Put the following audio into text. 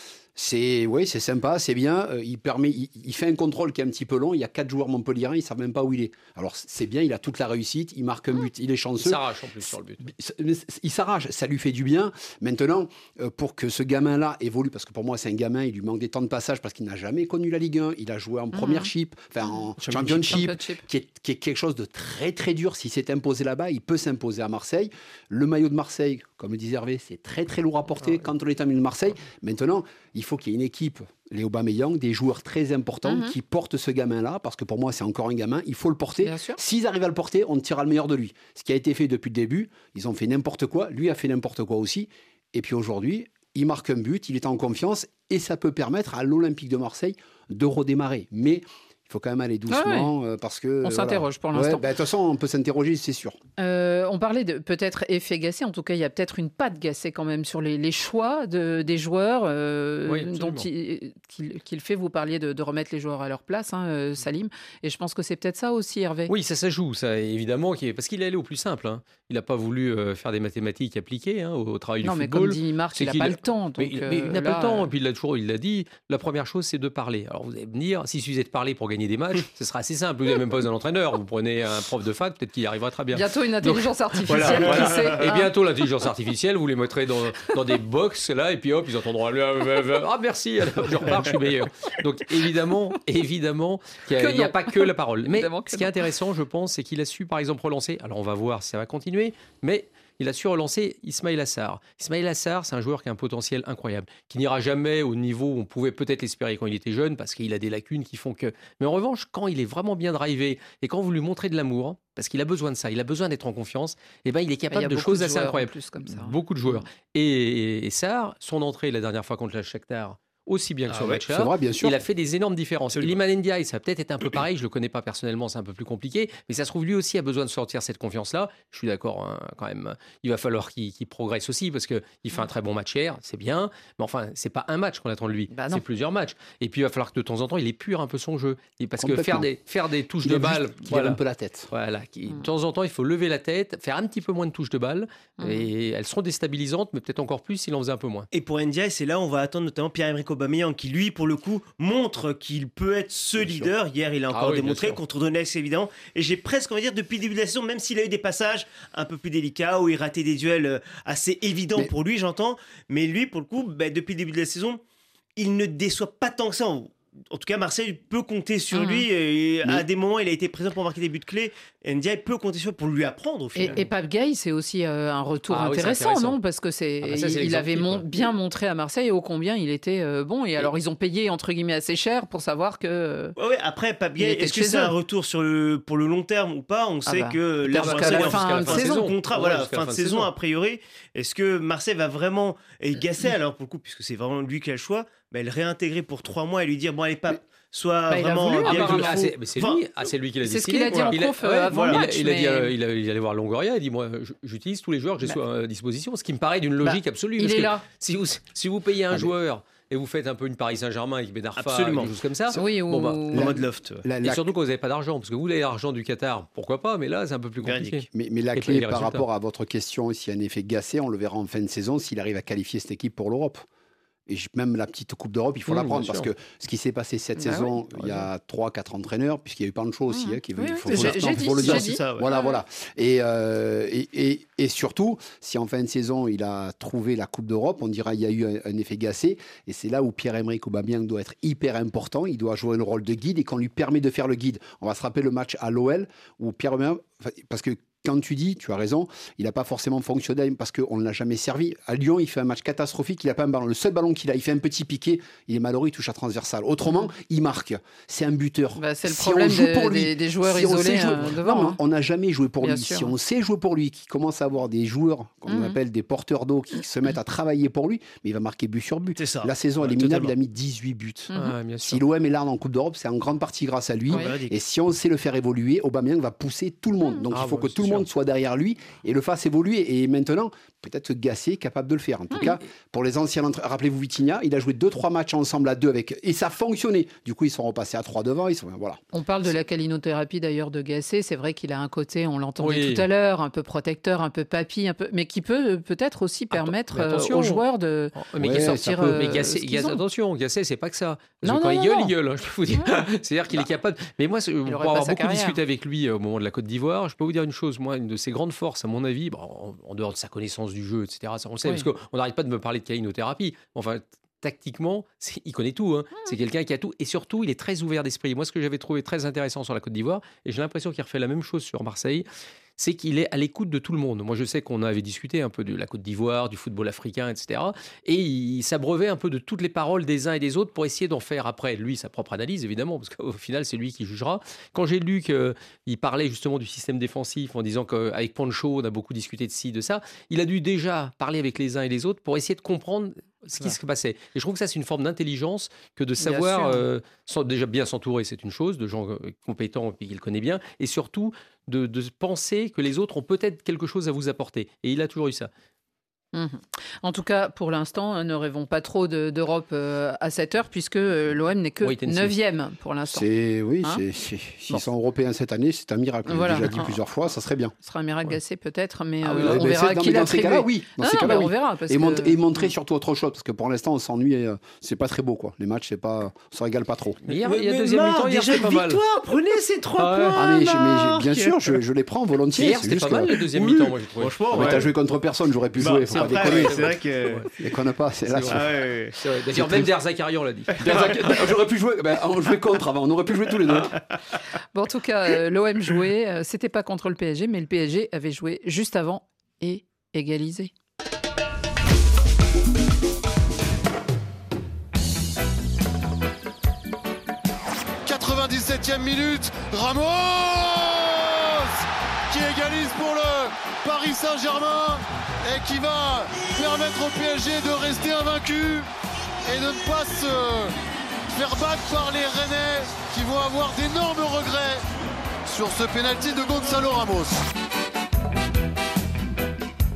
c'est, oui, c'est sympa, c'est bien. Euh, il permet, il, il fait un contrôle qui est un petit peu long. Il y a quatre joueurs montpelliérains, ils savent même pas où il est. Alors c'est bien, il a toute la réussite, il marque un but, il est Il chanceux. s'arrache en plus sur le but. Il s'arrache, ça lui fait du bien. Maintenant, euh, pour que ce gamin-là évolue, parce que pour moi c'est un gamin, il lui manque des temps de passage parce qu'il n'a jamais connu la Ligue 1, il a joué en première chip, enfin en championship, Championship. qui est, qui est quelque chose de très très dur. S'il s'est imposé là-bas, il peut s'imposer à Marseille. Le maillot de Marseille, Comme le disait Hervé, c'est très très lourd à porter quand on est en milieu de Marseille. Maintenant, il faut qu'il y ait une équipe, les Aubameyang, des joueurs très importants Mhm. qui portent ce gamin-là, parce que pour moi, c'est encore un gamin, il faut le porter. S'ils arrivent à le porter, on tirera le meilleur de lui. Ce qui a été fait depuis le début, ils ont fait n'importe quoi, lui a fait n'importe quoi aussi. Et puis aujourd'hui, il marque un but, il est en confiance, et ça peut permettre à l'Olympique de Marseille de redémarrer. Mais il faut quand même aller doucement, euh, parce que... voilà. s'interroge pour Ouais, l'instant. bah, De toute façon, on peut s'interroger, c'est sûr. Euh, on parlait de peut-être effet Gasset. En tout cas, il y a peut-être une patte Gasset quand même sur les, les choix de, des joueurs euh, Oui, dont il, qu'il, qu'il fait. Vous parliez de, de remettre les joueurs à leur place, hein, euh, Salim. Et je pense que c'est peut-être ça aussi, Hervé. Oui, ça, ça joue, ça, évidemment, parce qu'il est allé au plus simple. hein. Il n'a pas voulu euh, faire des mathématiques appliquées hein, au, travail non, du mais comme football. dit Marc, c'est il n'a pas a- le temps. donc, il- mais il euh, n'a pas le temps, et puis il l'a toujours, il l'a dit. La première chose, c'est de parler. Alors vous allez me dire, s'il suffisait de parler pour gagner des matchs, ce sera assez simple. Vous n'avez même pas besoin d'un entraîneur. Vous prenez un prof de fac, peut-être qu'il y arrivera très bien. Bientôt une intelligence artificielle. Voilà, voilà. qui sait, Et hein. bientôt l'intelligence artificielle, vous les mettrez dans, dans des box là, et puis hop, ils entendront ah merci, alors, je repars, je suis meilleur. Donc évidemment, évidemment, Que n'y a pas que la parole. Mais ce qui est intéressant, je pense, c'est qu'il a su par exemple relancer. Alors on va voir si ça va continuer, mais il a su relancer Ismail Assar. Ismail Assar, c'est un joueur qui a un potentiel incroyable, qui n'ira jamais au niveau où on pouvait peut-être l'espérer quand il était jeune, parce qu'il a des lacunes qui font que. Mais en revanche, quand il est vraiment bien drivé et quand vous lui montrez de l'amour, parce qu'il a besoin de ça, il a besoin d'être en confiance, et ben il est Il capable de choses assez incroyables. plus comme ça. hein. Beaucoup de joueurs. Et, et Sarr, son entrée la dernière fois contre la Shakhtar, aussi bien que Ah sur le ouais, match C'est vrai, bien sûr. il a fait des énormes différences. Iliman Ndiaye, ça a peut-être été un peu pareil, je le connais pas personnellement, c'est un peu plus compliqué, mais ça se trouve lui aussi a besoin de sortir cette confiance-là. Je suis d'accord hein, quand même. Il va falloir qu'il qu'il progresse aussi parce que il fait un très bon match hier, c'est bien, mais enfin c'est pas un match qu'on attend de lui, Bah c'est plusieurs matchs. Et puis il va falloir que de temps en temps il épure un peu son jeu, Et parce que faire des faire des touches Il de balle, qu'il lève voilà. un peu la tête. Voilà, qui- Mm. de temps en temps, il faut lever la tête, faire un petit peu moins de touches de balle, Mm. et elles seront déstabilisantes, mais peut-être encore plus s'il en faisait un peu moins. Et pour NDI, c'est là où on va attendre notamment Pierre-Emerick Aubameyang qui lui pour le coup montre qu'il peut être ce leader. Hier, il a Ah encore oui, démontré contre Donetsk évidemment. Et j'ai presque envie de dire depuis le début de la saison, même s'il a eu des passages un peu plus délicats où il ratait des duels euh, assez évidents Mais- pour lui, j'entends. Mais lui, pour le coup, bah, depuis le début de la saison, il ne déçoit pas tant que ça. En tout cas, Marseille peut compter sur Mhm. lui. Et Mais- À des moments, il a été présent pour marquer des buts clés. Et Ndiaye peut compter sur lui pour lui apprendre au Et, final. et Pape Gay, c'est aussi euh, un retour Ah oui, intéressant, non? Parce que c'est, Ah bah ça, c'est il, avait mon- bien montré à Marseille ô combien il était euh, bon. Et alors, ils ont payé entre guillemets assez cher pour savoir que. euh, Ouais, ouais, après, Pape Gay, est-ce que c'est eux. un retour sur le, pour le long terme ou pas? On sait bah, que là, Marseille la en- fin de saison. contrat, Ouais, voilà, fin la de fin de saison saison. a priori. Est-ce que Marseille va vraiment, et Gasset alors pour le coup, puisque c'est vraiment lui qui a le choix, bah, le réintégrer pour trois mois et lui dire, bon allez Pape, sois Bah, vraiment voulu, bien Ah bah, il ah, c'est mais c'est Enfin, lui, ah, c'est lui qui l'a C'est ce décidé. qu'il a dit en Il a- euh, avant voilà. le Il a- match, Il a dit, euh, il a- il allait voir Longoria, il dit moi, j'utilise tous les joueurs que j'ai Bah, sur à disposition, ce qui me paraît d'une logique absolue. il parce est que là. Si vous, si vous payez un Ah, joueur et vous faites un peu une Paris Saint-Germain avec Ben Arfa, Absolument. quelque chose comme ça, Oui, ou. bon, bah, en mode loft. La- et surtout quand vous n'avez pas d'argent, parce que vous avez l'argent du Qatar, pourquoi pas, mais là c'est un peu plus compliqué. Mais, mais la Et clé par résultats. rapport à votre question, s'il y a un effet gacé, on le verra en fin de saison s'il arrive à qualifier cette équipe pour l'Europe. Et même la petite Coupe d'Europe, il faut Mmh, la prendre parce que ce qui s'est passé cette Bah saison, oui, il y a 3-4 entraîneurs, puisqu'il y a eu Pancho aussi, Mmh. hein, qui Oui, il oui, faut, le dire. dit. ça, ouais. Voilà, Ouais, voilà. Et, euh, et, et, et surtout, si en fin de saison, il a trouvé la Coupe d'Europe, on dira il y a eu un, un effet gacé. Et c'est là où Pierre-Emerick Aubameyang doit être hyper important. Il doit jouer le rôle de guide et qu'on lui permet de faire le guide. On va se rappeler le match à l'OL où Pierre-Emerick... enfin, Parce que quand tu dis, tu as raison, il n'a pas forcément fonctionné parce qu'on ne l'a jamais servi. À Lyon, il fait un match catastrophique, il n'a pas un ballon. Le seul ballon qu'il a, il fait un petit piqué, il est malheureux, il touche à transversale. Autrement, il marque. C'est un buteur. Bah, c'est le Si on problème joue de- pour lui, des, des joueurs si on isolés euh, devant. Non, hein. on n'a jamais joué pour Bien lui. sûr. Si on sait jouer pour lui, qui commence à avoir des joueurs qu'on Mhm. appelle des porteurs d'eau qui se mettent à travailler pour lui, mais il va marquer but sur but. Ça. La saison, elle Ouais, est minable, il a mis 18 buts. Mhm. Ah, sûr. Si l'OM est là en Coupe d'Europe, c'est en grande partie grâce à lui. Oui. Véridique. Et si on sait le faire évoluer, Aubameyang va pousser tout le monde. Donc Ah il faut ouais, que tout le sûr. Monde soit derrière lui et le fasse évoluer. Et maintenant, peut-être que Gasset est capable de le faire. En tout cas, pour les anciens entraîneurs, rappelez-vous Vitinha, il a joué 2-3 matchs ensemble à deux avec et ça fonctionnait. Du coup, ils sont repassés à 3 devant. Ils sont voilà. On parle de la calinothérapie d'ailleurs de Gasset. C'est vrai qu'il a un côté, on l'entendait Oui. tout à l'heure, un peu protecteur, un peu papy, un peu, mais qui peut euh, peut-être aussi permettre euh, attention. aux joueurs de. Oh, Mais, Ouais, sortir, peut. euh, mais ce ont. attention, Gasset, c'est pas que ça. Parce Non, que quand non, il gueule, non. il gueule, hein, je peux vous dire. C'est-à-dire qu'il est capable. Mais moi, pour avoir beaucoup carrière. discuté avec lui au moment de la Côte d'Ivoire, je peux vous dire une chose. Moi, une de ses grandes forces, à mon avis, bon, en, en dehors de sa connaissance du jeu, etc., ça on le sait, Oui. parce qu'on n'arrête pas de me parler de calinothérapie. Enfin, tactiquement, il connaît tout. hein. Ah. C'est quelqu'un qui a tout. Et surtout, il est très ouvert d'esprit. Moi, ce que j'avais trouvé très intéressant sur la Côte d'Ivoire, et j'ai l'impression qu'il refait la même chose sur Marseille, c'est qu'il est à l'écoute de tout le monde. Moi, je sais qu'on avait discuté un peu de la Côte d'Ivoire, du football africain, etc. Et il s'abreuvait un peu de toutes les paroles des uns et des autres pour essayer d'en faire après, lui, sa propre analyse, évidemment, parce qu'au final, c'est lui qui jugera. Quand j'ai lu qu'il parlait justement du système défensif en disant qu'avec Pancho, on a beaucoup discuté de ci, de ça, il a dû déjà parler avec les uns et les autres pour essayer de comprendre ce qui se passait. Et je trouve que ça, c'est une forme d'intelligence que de savoir euh, déjà bien s'entourer, c'est une chose, de gens euh, compétents et qu'il connaît bien, et surtout de, de penser que les autres ont peut-être quelque chose à vous apporter. Et il a toujours eu ça. Mhm. En tout cas, pour l'instant, euh, ne rêvons pas trop d'Europe euh, à cette heure, puisque euh, l'OM n'est que 9e pour l'instant. Oui, hein s'ils sont européens cette année, c'est un miracle. Voilà. déjà dit plusieurs fois, ça serait bien. Ce sera un miracle ouais. peut-être, mais ah on verra qui l'a ces cas-là, oui. Dans ces cas-là, on verra. et, montrer surtout autre chose, parce que pour l'instant, on s'ennuie. c'est pas très beau, quoi. Les matchs, c'est pas, on se régale pas trop. il y a deuxième mi-temps, hier, c'était pas mal. Victoire, prenez ces trois points. Ah, mais, bien sûr, je, les prends volontiers. Hier, c'était pas mal le deuxième mi-temps, moi, j'ai trouvé. Franchement, t'as joué contre personne, j'aurais pu bah, jouer. C'est vrai que. Et qu'on n'a pas, c'est là. D'ailleurs, même Der Zakarian l'a dit. J'aurais pu jouer, ben, on jouait contre avant, on aurait pu jouer tous les deux. Bon, en tout cas, euh, l'OM jouait, euh, c'était pas contre le PSG, mais le PSG avait joué juste avant et égalisé. « 97e minute, Ramos qui égalise pour le Paris Saint-Germain et qui va permettre au PSG de rester invaincu et de ne pas se faire battre par les Rennais qui vont avoir d'énormes regrets sur ce pénalty de Gonzalo Ramos.